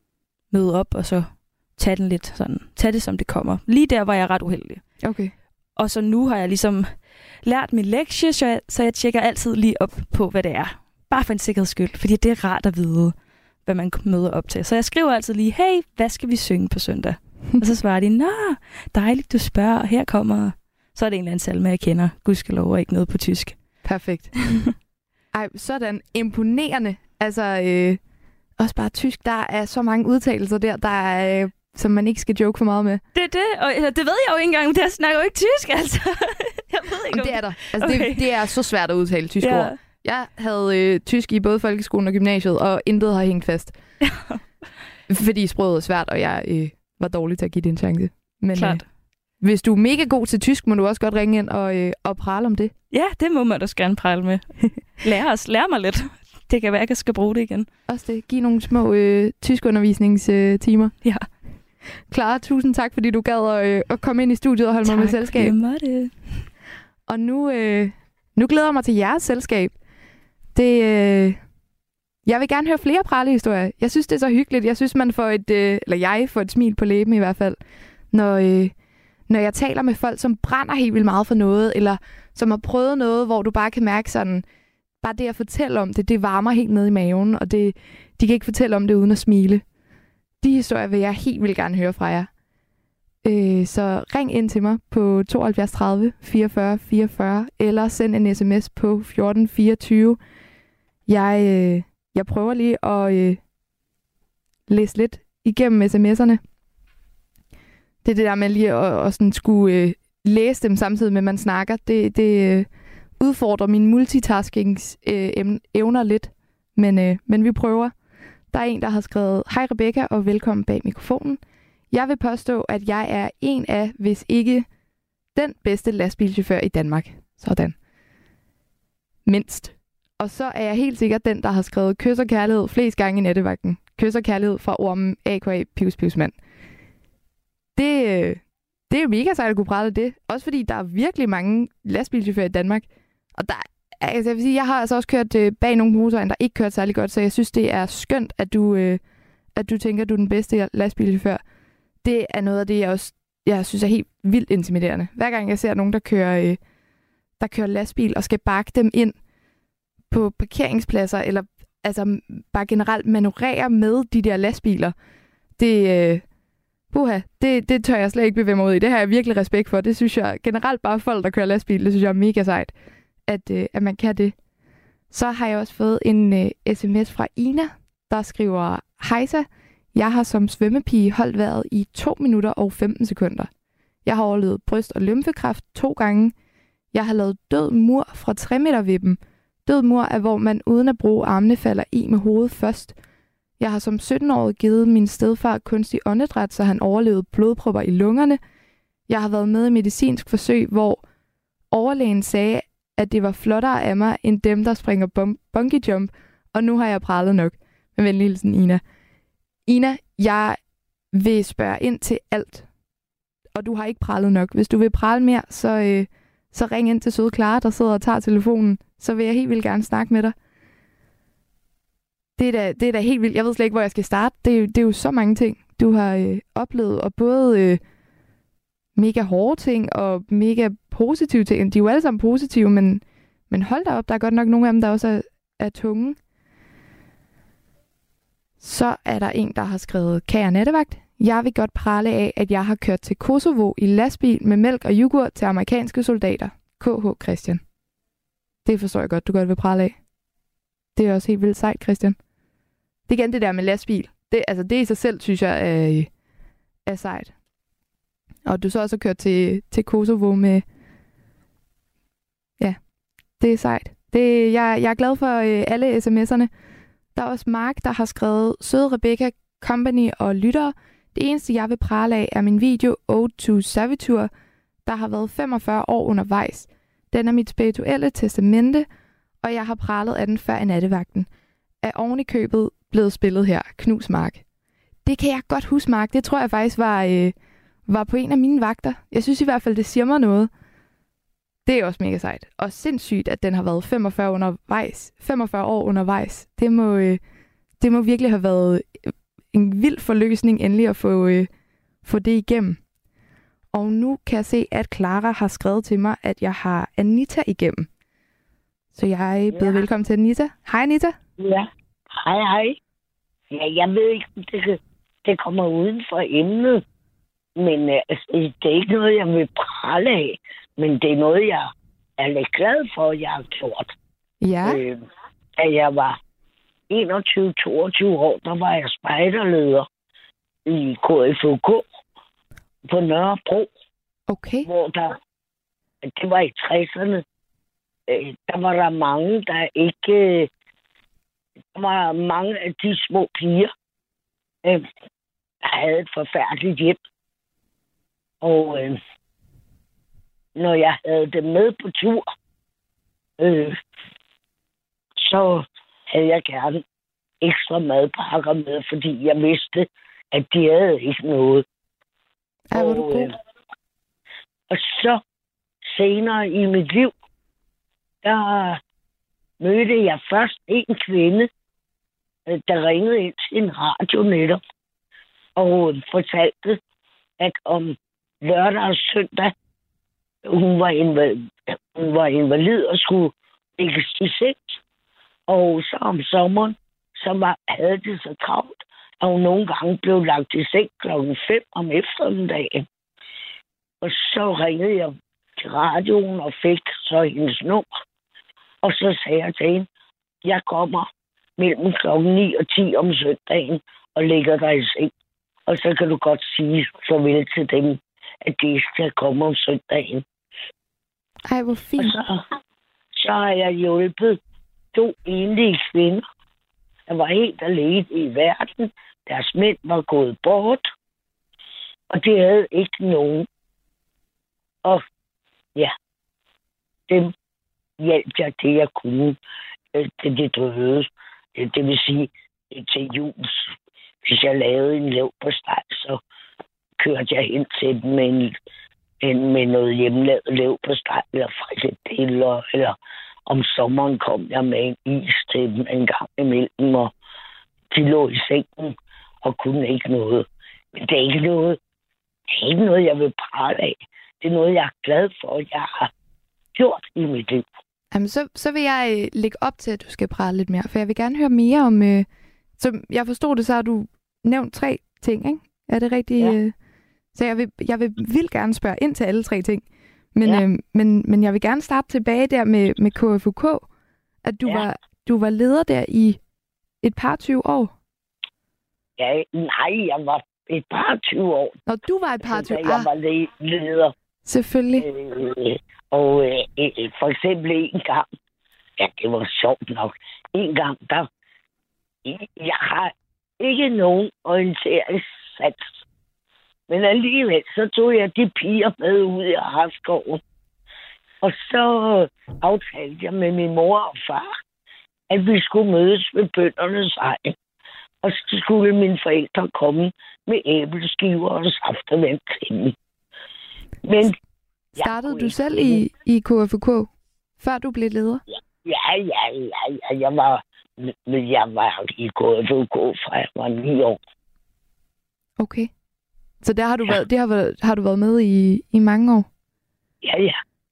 møde op og så tage den lidt sådan. Tage det, som det kommer. Lige der var jeg ret uheldig. Okay. Og så nu har jeg ligesom lært min lektie, så jeg, så jeg tjekker altid lige op på, hvad det er. Bare for en sikkerheds skyld, fordi det er rart at vide, hvad man møder op til. Så jeg skriver altid lige, hey, hvad skal vi synge på søndag? og så svarer de, nå, dejligt du spørger, her kommer... Så er det en eller anden salme, jeg kender. Gudskelov og ikke noget på tysk. Perfekt. Ej, sådan imponerende. Altså, øh, også bare tysk. Der er så mange udtalelser der, der er, øh, som man ikke skal joke for meget med. Det er det, og eller, det ved jeg jo ikke engang, men jeg snakker jo ikke tysk, altså. jeg ved ikke, Om det er der. Altså, okay. Det, det er så svært at udtale tysk ja. ord. Jeg havde øh, tysk i både folkeskolen og gymnasiet, og intet har hængt fast. Fordi sproget er svært, og jeg øh, var dårlig til at give det en chance. Men øh, Klart. Hvis du er mega god til tysk, må du også godt ringe ind og, øh, og prale om det. Ja, det må man også gerne prale med. Lær os, lær mig lidt. Det kan være, at jeg skal bruge det igen. Også det. Giv nogle små øh, tyskundervisningstimer. Ja. Clara, tusind tak, fordi du gad at, øh, at komme ind i studiet og holde mig med selskab. Tak, det. Og nu, øh, nu glæder jeg mig til jeres selskab. Det, øh, jeg vil gerne høre flere pralehistorier. Jeg synes, det er så hyggeligt. Jeg synes, man får et, øh, eller jeg får et smil på læben i hvert fald, når, øh, når jeg taler med folk, som brænder helt vildt meget for noget, eller som har prøvet noget, hvor du bare kan mærke sådan, bare det at fortælle om det, det varmer helt ned i maven, og det, de kan ikke fortælle om det uden at smile. De historier vil jeg helt vildt gerne høre fra jer. Øh, så ring ind til mig på 72 30 44 44, eller send en sms på 1424. Jeg, øh, jeg prøver lige at øh, læse lidt igennem sms'erne. Det er det der med lige at, at sådan skulle øh, læse dem samtidig med, at man snakker. Det, det øh, udfordrer mine multitaskings øh, evner lidt, men, øh, men vi prøver. Der er en, der har skrevet, Hej Rebecca og velkommen bag mikrofonen. Jeg vil påstå, at jeg er en af, hvis ikke den bedste lastbilchauffør i Danmark. Sådan. Mindst. Og så er jeg helt sikkert den, der har skrevet kys og kærlighed flest gange i nettevagten. Kys og kærlighed fra ormen A.K.A. Pius Pius mand. Det, øh, det er jo mega sejt at kunne prale det. Også fordi der er virkelig mange lastbilchauffører i Danmark. Og der altså jeg vil sige, jeg har altså også kørt øh, bag nogle motorvejen, der ikke kørt særlig godt, så jeg synes, det er skønt, at du, øh, at du tænker, at du er den bedste lastbilchauffør. Det er noget af det, jeg også jeg synes er helt vildt intimiderende. Hver gang jeg ser nogen, der kører, øh, der kører lastbil og skal bakke dem ind på parkeringspladser, eller altså bare generelt manøvrere med de der lastbiler, det, øh, Puha, det, det tør jeg slet ikke bevæge mig ud i. Det har jeg virkelig respekt for. Det synes jeg generelt bare folk, der kører lastbil, det synes jeg er mega sejt, at, øh, at man kan det. Så har jeg også fået en øh, sms fra Ina, der skriver, Hejsa, jeg har som svømmepige holdt vejret i 2 minutter og 15 sekunder. Jeg har overlevet bryst- og lymfekræft to gange. Jeg har lavet død mur fra 3 meter vippen. Død mur er, hvor man uden at bruge armene falder i med hovedet først. Jeg har som 17-årig givet min stedfar kunstig åndedræt, så han overlevede blodpropper i lungerne. Jeg har været med i medicinsk forsøg, hvor overlægen sagde, at det var flottere af mig, end dem, der springer bungee jump, og nu har jeg pralet nok. Med venlig hilsen, Ina. Ina, jeg vil spørge ind til alt, og du har ikke pralet nok. Hvis du vil prale mere, så, øh, så ring ind til søde Clara, der sidder og tager telefonen. Så vil jeg helt vildt gerne snakke med dig. Det er da, det er da helt vildt. Jeg ved slet ikke, hvor jeg skal starte. Det er, det er jo så mange ting, du har øh, oplevet, og både øh, mega hårde ting og mega positive ting. De er jo alle sammen positive, men, men hold da op, der er godt nok nogle af dem, der også er, er tunge. Så er der en, der har skrevet, kære nattevagt, jeg vil godt prale af, at jeg har kørt til Kosovo i lastbil med mælk og yoghurt til amerikanske soldater. KH Christian. Det forstår jeg godt, du godt vil prale af. Det er også helt vildt sejt, Christian. Det igen det der med lastbil. Det, altså, det i sig selv, synes jeg, er, øh, er sejt. Og du så også har kørt til, til Kosovo med... Ja, det er sejt. Det, jeg, jeg er glad for øh, alle sms'erne. Der er også Mark, der har skrevet, Søde Rebecca, Company og lyttere. Det eneste, jeg vil prale af, er min video Ode to Savitur, der har været 45 år undervejs. Den er mit spirituelle testamente, og jeg har pralet af den før i nattevagten. Er oven i købet blevet spillet her, Knus Mark. Det kan jeg godt huske, Mark. Det tror jeg faktisk var, øh, var på en af mine vagter. Jeg synes i hvert fald, det siger mig noget. Det er også mega sejt. Og sindssygt, at den har været 45, undervejs. 45 år undervejs. Det må, øh, det må virkelig have været en vild forløsning endelig at få, øh, få det igennem. Og nu kan jeg se, at Clara har skrevet til mig, at jeg har Anita igennem. Så jeg byder ja. velkommen til Anita. Hej Anita. Ja, hej hej. Ja, jeg ved ikke, om det, det kommer uden for emnet. Men øh, altså, det er ikke noget, jeg vil prale af. Men det er noget, jeg er lidt glad for, at jeg har gjort. Ja. Øh, da jeg var 21-22 år, der var jeg spejderleder i KFUK på Nørrebro. Okay. Hvor der, det var i 60'erne, øh, der var der mange, der ikke... Var mange af de små piger, øh, der havde et forfærdeligt hjem. Og øh, når jeg havde dem med på tur, øh, så havde jeg gerne ekstra madpakker med, fordi jeg vidste, at de havde ikke noget. Ej, hvor du øh, og så senere i mit liv, der mødte jeg først en kvinde, øh, der ringede ind til en radio netop, og fortalte, at om lørdag og søndag, hun var, invalid, hun var invalid og skulle lægges i seng. Og så om sommeren, så var, havde det så travlt, at hun nogle gange blev lagt i seng klokken 5 om eftermiddagen. Og så ringede jeg til radioen og fik så hendes nummer. Og så sagde jeg til hende, jeg kommer mellem klokken 9 og 10 om søndagen og ligger der i seng. Og så kan du godt sige farvel til dem, at de skal komme om søndagen. Ej, hvor Og fint. så, så har jeg hjulpet to enlige kvinder, der var helt alene i verden. Deres mænd var gået bort, og de havde ikke nogen. Og ja, dem hjalp jeg det, jeg kunne, øh, til det døde. Øh, Det vil sige, øh, til jul. Hvis jeg lavede en lav på steg, så kørte jeg hen til dem med, en, en, med noget hjemmelavet lav på steg, eller frikadeller, eller om sommeren kom jeg med en is til dem en gang imellem, og de lå i sengen og kunne ikke noget. Men det er ikke noget, det er ikke noget, jeg vil prale af. Det er noget, jeg er glad for, at jeg har gjort i mit liv. Jamen, så, så vil jeg øh, lægge op til, at du skal prale lidt mere, for jeg vil gerne høre mere om... Øh, som jeg forstod det, så har du nævnt tre ting, ikke? Er det rigtigt? Ja. Øh, Så jeg vil, jeg vil vildt gerne spørge ind til alle tre ting. Men, Ja. øh, men, men jeg vil gerne starte tilbage der med, med KFUK. At du, Ja. var, du var leder der i et par 20 år. Ja, nej, jeg var et par 20 år, Når du var et par da 20 jeg ah, var le- leder selvfølgelig. Øh, og øh, øh, for eksempel en gang, ja, det var sjovt nok, en gang, der, jeg har ikke nogen orienteringssats, men alligevel, så tog jeg de piger med ud i Harskoven. Og så aftalte jeg med min mor og far, at vi skulle mødes ved bøndernes egen. Og så skulle mine forældre komme med æbleskiver og saftevand til mig. Men Startede du selv i, i KFUK, før du blev leder? Ja, ja, ja, ja. Jeg var, men jeg var i KFUK fra jeg var ni år. Okay. Så der har du, været, det har, har du været med i, i mange år. Ja, ja.